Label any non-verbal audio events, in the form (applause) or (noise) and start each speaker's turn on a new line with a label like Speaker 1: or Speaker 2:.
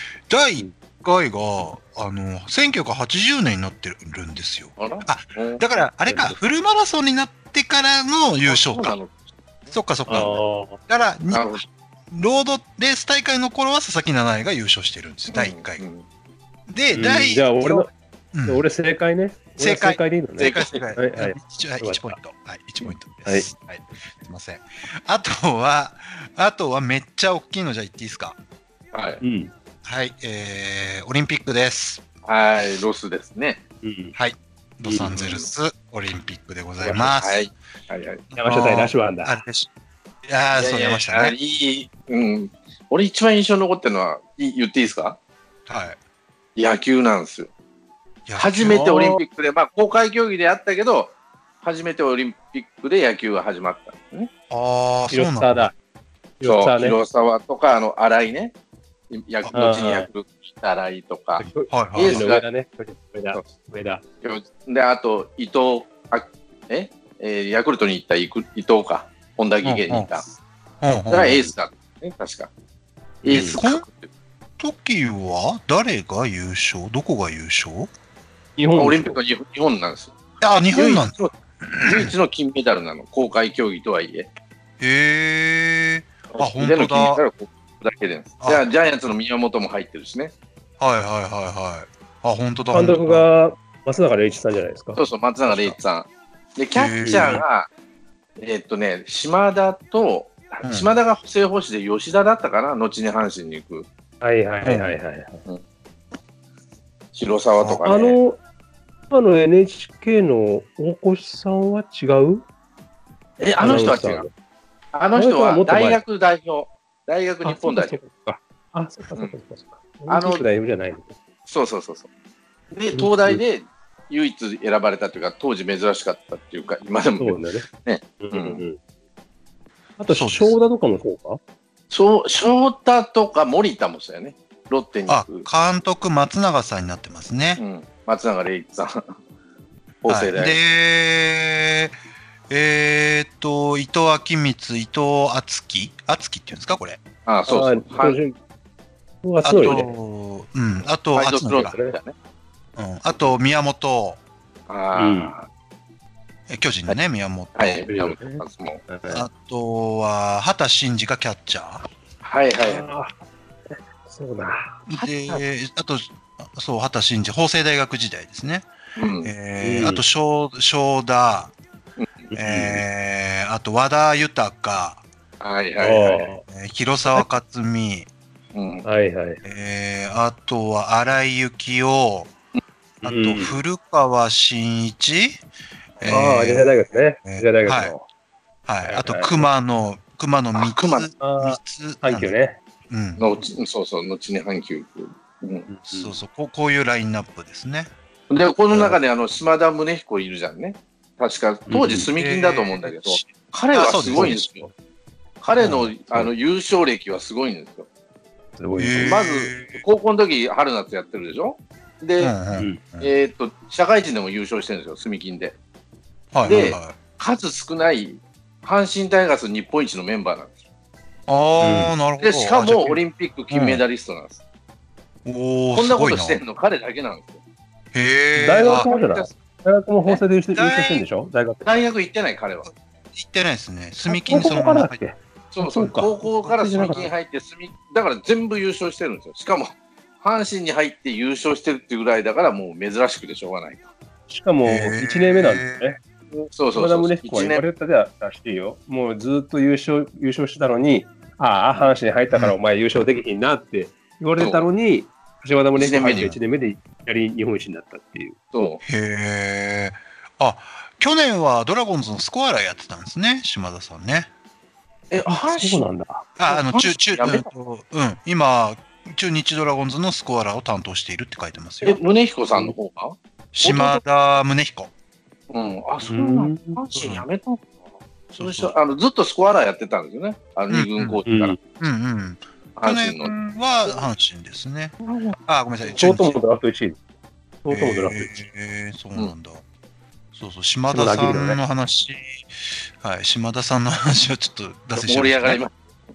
Speaker 1: 第1回が、あの、1980年になってるんですよ。
Speaker 2: あら
Speaker 1: あ
Speaker 2: うん
Speaker 1: だから、あれか、フルマラソンになってからの優勝
Speaker 2: そうな
Speaker 1: か。
Speaker 2: の
Speaker 1: そっかそっ
Speaker 3: あ
Speaker 1: か。
Speaker 3: ー
Speaker 1: だからに
Speaker 2: なるほど
Speaker 1: ロードレース大会の頃は佐々木七重が優勝してるんですよ、第1回
Speaker 2: う。ん
Speaker 1: で、
Speaker 3: うん
Speaker 1: 第
Speaker 3: じゃあ俺の
Speaker 1: うん
Speaker 3: 俺正解ね
Speaker 1: 正
Speaker 3: 俺
Speaker 1: 解
Speaker 3: 正解でいいのね
Speaker 1: 正
Speaker 2: 正
Speaker 1: 解正
Speaker 2: 解
Speaker 1: 解。
Speaker 3: はいはい
Speaker 1: (laughs) 一はい
Speaker 3: よかった
Speaker 1: 一ポイント。はい、一ポイントです。はい。すいません。あとは、あとはめっちゃ大きいのじゃ言っていいですか。
Speaker 2: はい、
Speaker 3: うん
Speaker 1: はい、えー、オリンピックです。
Speaker 2: はい、ロスですね。
Speaker 3: うん
Speaker 1: ロサンゼルスオリンピックでございます。
Speaker 2: はい、はい、はい。
Speaker 3: 山下対ラシュワンだ
Speaker 1: あれでしいやー、そう、山下
Speaker 2: あ
Speaker 1: ね。
Speaker 2: いい、うん。俺一番印象に残ってるのは、い言っていいですか
Speaker 1: はい。
Speaker 2: 野球なんですよ。
Speaker 1: いや
Speaker 2: 初めてオリンピックで、まあ公開競技であったけど、初めてオリンピックで野球が始まったんですね。
Speaker 1: ああ、そう
Speaker 3: 広
Speaker 1: なんだ。
Speaker 3: 沢だ広
Speaker 2: そ
Speaker 3: 沢
Speaker 2: う、
Speaker 3: ね
Speaker 2: 広沢とか、あの、新井ね。や後
Speaker 3: あ
Speaker 2: にヤクルト来た新井とか。
Speaker 1: はい
Speaker 2: イ
Speaker 1: は
Speaker 2: エ
Speaker 1: い
Speaker 2: ス
Speaker 1: はい。
Speaker 3: 上田ね上田
Speaker 2: そう
Speaker 3: 上田
Speaker 2: で、あと、伊藤、あええーヤクルトに行った伊伊藤か。本田技研に行った。
Speaker 1: うん
Speaker 2: それはエ
Speaker 1: う
Speaker 2: ー
Speaker 1: ん。
Speaker 2: スだったね、確か。
Speaker 3: うん
Speaker 2: エース格って
Speaker 1: 時は誰が優勝どこが優勝
Speaker 3: 日本
Speaker 2: オリンピックは日本日本なんですよ。
Speaker 1: あ、日本なんだ。
Speaker 2: 唯一の唯一の金メダルなの、公開競技とはいえ。
Speaker 1: へえ。あ本当だ
Speaker 2: での金メダルはここだけです。
Speaker 1: あ
Speaker 2: じゃあ、ジャイアンツの宮本も入ってるしね。
Speaker 1: はいはいはいはい。あ、本当だ。
Speaker 3: 監督
Speaker 1: 本
Speaker 3: が松永礼一さんじゃないですか
Speaker 2: そ。うそう、松永玲一さん。で、キャッチャーが、えーっとね、島田と、
Speaker 1: うん
Speaker 2: 島田が正捕手で吉田だったかな、後に阪神に行く。
Speaker 3: はいはいはいはい。
Speaker 2: 広沢とか
Speaker 3: あ
Speaker 2: ね。
Speaker 3: の、今の NHK の大越さんは違う
Speaker 2: え、あの人は違う。あの人は大学代表。大学日本代表。
Speaker 3: あ、そっかそっかそっかそっか。
Speaker 2: あの
Speaker 3: 大丈夫じゃないの
Speaker 2: そうそうそうそう。で、東大で唯一選ばれたというか、当時珍しかったっていうか、今で
Speaker 3: そう
Speaker 2: も。
Speaker 3: だね。
Speaker 2: ね
Speaker 3: うん
Speaker 2: う
Speaker 3: う
Speaker 2: ん
Speaker 3: ん。あと、
Speaker 1: そうです
Speaker 3: 正田とかもそうか
Speaker 2: そう、翔太とか森田もそうやね。ロッテに
Speaker 1: 当だ
Speaker 2: 行
Speaker 1: あ
Speaker 2: く。、
Speaker 1: 監督松永さんになってますね
Speaker 2: う。ん、松永玲一さん。法
Speaker 1: はい、
Speaker 2: 政大学。
Speaker 1: で、えー、っと、伊藤昭光、伊藤敦樹敦樹っていうんですか、これ。
Speaker 2: ああ、そうそう。
Speaker 3: あ
Speaker 2: は
Speaker 3: 当
Speaker 2: い
Speaker 3: 時
Speaker 1: あ
Speaker 3: はすごい
Speaker 1: と、
Speaker 3: ね。
Speaker 1: うん、あと、
Speaker 2: ハイ
Speaker 1: あ
Speaker 2: ドクロー
Speaker 1: が
Speaker 2: ズ、だね。
Speaker 1: うん、あと、宮本、
Speaker 2: あ
Speaker 1: え巨人のね、宮本。
Speaker 2: あ、はい、
Speaker 3: うん
Speaker 2: 山本さんも
Speaker 1: あとは、畑慎二がキャッチャー。
Speaker 2: はいは
Speaker 3: あーそうだ。
Speaker 1: で、あと、そう、畑慎二、法政大学時代ですね。
Speaker 2: い。うん、
Speaker 1: えー
Speaker 3: うん
Speaker 1: あと正正田、
Speaker 3: え
Speaker 1: えーあと和田豊、
Speaker 2: はい
Speaker 3: あ
Speaker 2: はいはい。
Speaker 1: えー広沢克実、
Speaker 2: うん
Speaker 3: あ、はいはい。
Speaker 1: えーあとは荒井幸雄、あ
Speaker 3: う
Speaker 1: と
Speaker 3: ん
Speaker 1: 古川真一、えー
Speaker 3: ああ、アジア大学ね。
Speaker 1: えー
Speaker 3: アジア大学の。
Speaker 1: はい、あと
Speaker 3: はいはい
Speaker 1: 熊野、熊野
Speaker 2: あ熊野
Speaker 1: 三つ、
Speaker 3: あ
Speaker 1: 三つ
Speaker 3: あ、阪急ね。
Speaker 1: うん、
Speaker 2: のうちそうそう、後に阪急行く。うん
Speaker 1: そうそうこう、こういうラインナップですね。
Speaker 2: で、この中であの島田宗彦いるじゃんね。確か、当時、住金だと思うんだけど、
Speaker 1: えー
Speaker 2: 彼はすごいんですよ。彼の,、
Speaker 1: うん
Speaker 2: あの優勝歴はすごいんですよ。
Speaker 3: すごい
Speaker 1: えー
Speaker 3: ね。
Speaker 2: まず高校の時春夏やってるでしょで、
Speaker 1: うんうん
Speaker 2: えーっと社会人でも優勝してるんですよ、住金で。
Speaker 1: はいはいはい。
Speaker 2: 数少ない阪神タイガース日本一のメンバーなんですよ。
Speaker 1: ああ、なるほど。
Speaker 2: で、しか
Speaker 1: あじゃあ
Speaker 2: もオリンピック金メダリストなんです。
Speaker 1: おお、
Speaker 2: こんなこと
Speaker 1: す
Speaker 2: し
Speaker 1: ご
Speaker 2: て
Speaker 1: い
Speaker 2: るの彼だけなんですよ。
Speaker 1: なへえ。
Speaker 3: 大
Speaker 1: あ
Speaker 3: 学もじゃない大学も法政で優勝優勝してるんでしょ大学。
Speaker 2: 大学行ってない彼は。
Speaker 1: 行ってないですね。住
Speaker 3: 高
Speaker 1: 金そ
Speaker 3: 校
Speaker 1: の
Speaker 3: か
Speaker 1: ま
Speaker 3: らだ
Speaker 1: ま入
Speaker 3: っ
Speaker 1: って。
Speaker 3: け
Speaker 2: そうそう、
Speaker 3: そうか
Speaker 2: 高校から住金入って住、だから全部優勝してるんですよ。しかも、阪神に入って優勝してるっていうぐらいだから、もう珍しくでしょうがないと。
Speaker 3: しかも1年目なんですね。
Speaker 2: そうそ
Speaker 3: 島
Speaker 2: うそ
Speaker 3: 田
Speaker 2: う。
Speaker 3: 宗彦は
Speaker 2: 一
Speaker 3: 言わ
Speaker 2: 年
Speaker 3: れたではらしいよ。もうずっと優勝優勝してたのに、ああ、阪神に入ったからお前優勝できひんなって言われてたのに、島田宗彦入って1年目でいきなり日本一になったっていう。
Speaker 2: と、
Speaker 1: へえ。あ、去年はドラゴンズのスコアラーやってたんですね、島田さんね。
Speaker 2: え、阪
Speaker 3: そう
Speaker 2: 神
Speaker 3: なんだ。
Speaker 1: あ、あの、中、
Speaker 2: あ
Speaker 1: 中、
Speaker 2: やめた
Speaker 1: うんうん、今、中日ドラゴンズのスコアラーを担当しているって書いてます
Speaker 2: え、
Speaker 1: よ。
Speaker 2: 宗彦さんの方か
Speaker 1: 島田宗彦。
Speaker 2: うん、あ、そうなんだ。
Speaker 3: うん
Speaker 2: 阪神やめたのかそ
Speaker 1: そう
Speaker 2: の
Speaker 1: そう
Speaker 2: 人あのずっとスコアラーやってたんですよね、あ
Speaker 1: う
Speaker 2: の
Speaker 1: ん
Speaker 2: 二軍コーチから、
Speaker 1: うんうん。去
Speaker 2: 阪神
Speaker 1: 年
Speaker 2: の。
Speaker 1: は阪神ですね。あ、ごめんなさい。
Speaker 3: ショートも
Speaker 1: 中日
Speaker 3: ドラフト1位。ショートもドラフト1位。
Speaker 1: へえ、そうなんだ。そうそう、島田さんの話、はい、島田さんの話をちょっと出せし
Speaker 2: 盛り上がりま